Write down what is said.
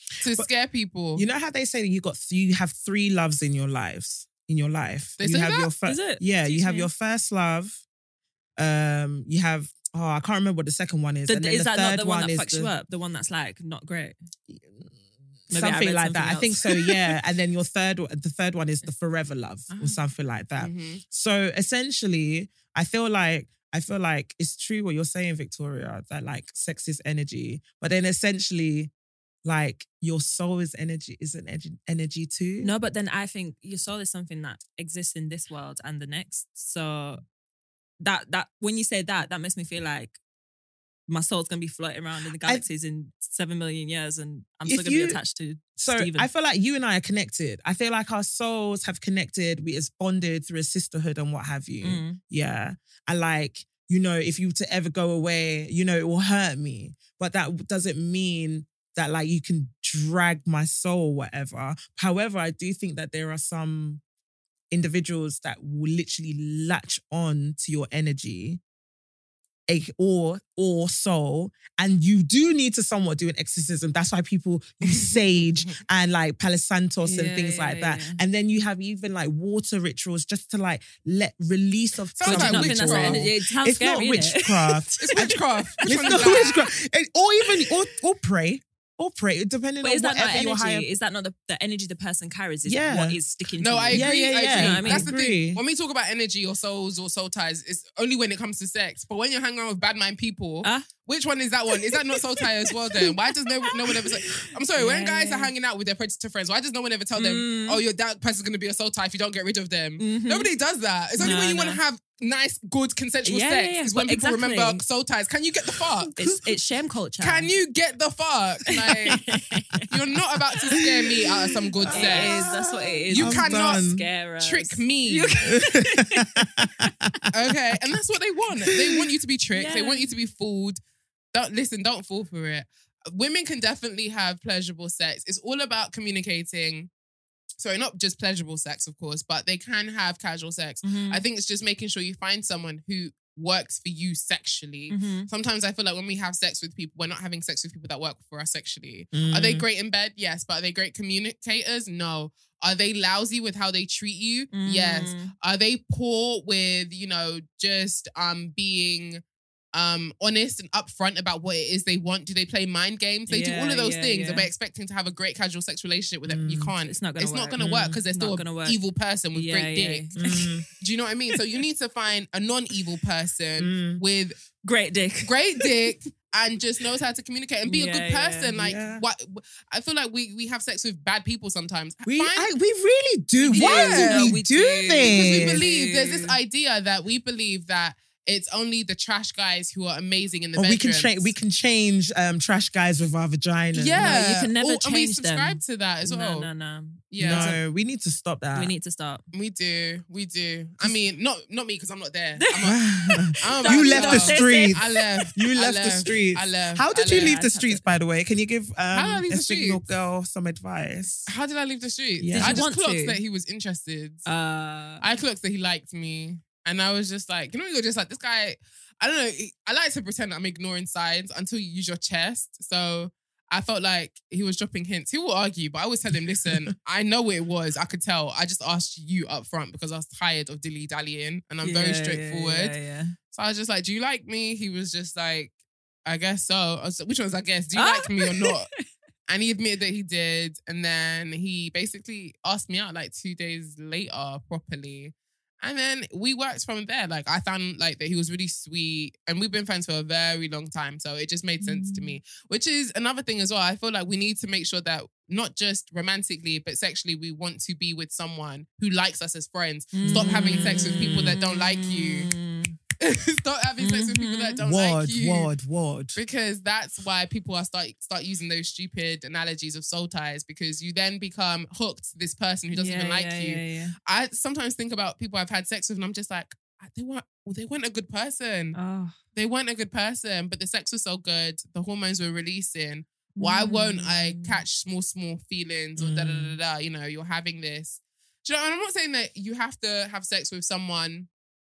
to But scare people. You know how they say that you got th- you have three loves in your lives in your life. They you say have that? your first Is it? Yeah, Teach you have me. your first love. Um, you have oh, I can't remember what the second one is. The- and then is the that third not the one, that is fucks the- you up? The one that's like not great. Maybe I something read like something that. I think else. so, yeah. and then your third, the third one is the forever love Oh. or something like that. Mm-hmm. Mhm. So essentially, I feel like I feel like it's true what you're saying, Victoria, that like sex is energy, but then essentially, like your soul is energy, is an energy, energy too. No, but then I think your soul is something that exists in this world and the next. So that that when you say that, that makes me feel like my soul's gonna be floating around in the galaxies in seven million years, and I'm still If gonna you- be attached to. So Stephen. I feel like you and I are connected. I feel like our souls have connected. We is bonded through a sisterhood and what have you. Mm. Yeah. I like, you know, if you to ever go away, you know, it will hurt me. But that doesn't mean that like you can drag my soul, or whatever. However, I do think that there are some individuals that will literally latch on to your energy a, or or soul and you do need to somewhat do an exorcism that's why people use sage and like palo santos and Yeah, things yeah, like that yeah. and then you have even like water rituals just to like let release of Sounds Do some you like not think that's witchcraft. an energy? It sounds it's scary, not innit? witchcraft It's witchcraft. Which it's one is not that? witchcraft It- or even or, or pray or pray depending But on is that whatever not energy? your higher Is that not the, the energy the person carries? Is Yeah. what is sticking to No, I you? agree. Yeah, yeah, I agree. yeah. You know what I mean? That's the Agree. thing. When we talk about energy or souls or soul ties, it's only when it comes to sex. But when you're hanging around with bad mind people, Huh? which one is that one? Is that not soul tie as well then? Why does no, no one ever say, I'm sorry, when Yeah, guys yeah. are hanging out with their predator friends, why does no one ever tell them, Mm. oh, your that person's going to be a soul tie if you don't get rid of them? Mhm. Nobody does that. It's only No, when you no. want to have nice, good, consensual Yeah, sex yeah, yeah. is when But people remember exactly. soul ties. Can you get the fuck? It's, it's shame culture. Can you get the fuck? Like, you're not about to scare me out of some good It sex. is. That's what it is. You I'm cannot done. scare us. trick me. okay, and that's what they want. They want you to be tricked. They Yeah. want you to be fooled. Don't listen. Don't fall for it. Women can definitely have pleasurable sex. It's all about communicating. Sorry, not just pleasurable sex, of course, but they can have casual sex. Mhm. I think it's just making sure you find someone who works for you sexually. Mhm. Sometimes I feel like when we have sex with people, we're not having sex with people that work for us sexually. Are Mm-hmm. they great in bed? Yes. But are they great communicators? No. Are they lousy with how they treat you? Yes. Mm. Are they poor with, you know, just um being um honest and upfront about what it is they want? Do they play mind games? They do all Yeah, of those yeah, things. yeah. Are they expecting to have a great casual sex relationship with them? You Mm. can't. It's not gonna It's not work. gonna work Mm. because they're Not still gonna an work. evil person with Yeah, great yeah. dick. Do you know what I mean? So you need to find a non-evil person Mm. with Great dick. great dick and just knows how to communicate and be a Yeah, good yeah, person. like yeah. what I feel like we we have sex with bad people sometimes. we Find- I, we really do why Yeah. do we, No, we do, do. this because we Yes. believe there's Yes. this idea that we believe that it's only the trash guys who are amazing in the Or we bedroom. can change. We can change um, trash guys with our vaginas. Yeah, No, you can never Or- And we change them. subscribe to that as well. No, no, no. Yeah, No, we need to stop that. We need to stop. we do, we do. I mean, not not me because I'm not there. I'm not, I'm you not- left the no. streets. I left. You I left the streets. I left. How did I you left. leave I the streets, by the way? Can you give did I um, leave a the single streets? girl some advice? How did I leave the streets? Yeah. Did I you just want clocked to? that he was interested. Uh, I clocked that he liked me. And I was just like, you know, you're just like, this guy, I don't know. he- I like to pretend that I'm ignoring signs until you use your chest. So I felt like he was dropping hints. He will argue, but I always tell him, listen, I know what it was. I could tell. I just asked you up front because I was tired of dilly dallying and I'm very straightforward. Yeah, yeah. So I was just like, do you like me? He was just like, I guess so. I was like, Which one's I guess? Do you Ah. like me or not? And he admitted that he did. And then he basically asked me out like two days later properly. And then we worked from there. Like I found like that he was really sweet. And we've been friends for a very long time. So it just made sense to me. Which is another thing as well. I feel like we need to make sure that not just romantically, but sexually, we want to be with someone who likes us as friends. Stop having sex with people that don't like you. Mm. Stop having sex with people that don't Word, like you. word, word. Because that's why people are start start using those stupid analogies of soul ties because you then become hooked to this person who doesn't Yeah, even like yeah, you. yeah, yeah. I sometimes think about people I've had sex with and I'm just like, "Ah, they weren't well, they weren't a good person. Oh, They weren't a good person, but the sex was so good, the hormones were releasing. Why won't I Mm. catch small, small feelings or da da da da? You know, you're having this. Do you know, and I'm not saying that you have to have sex with someone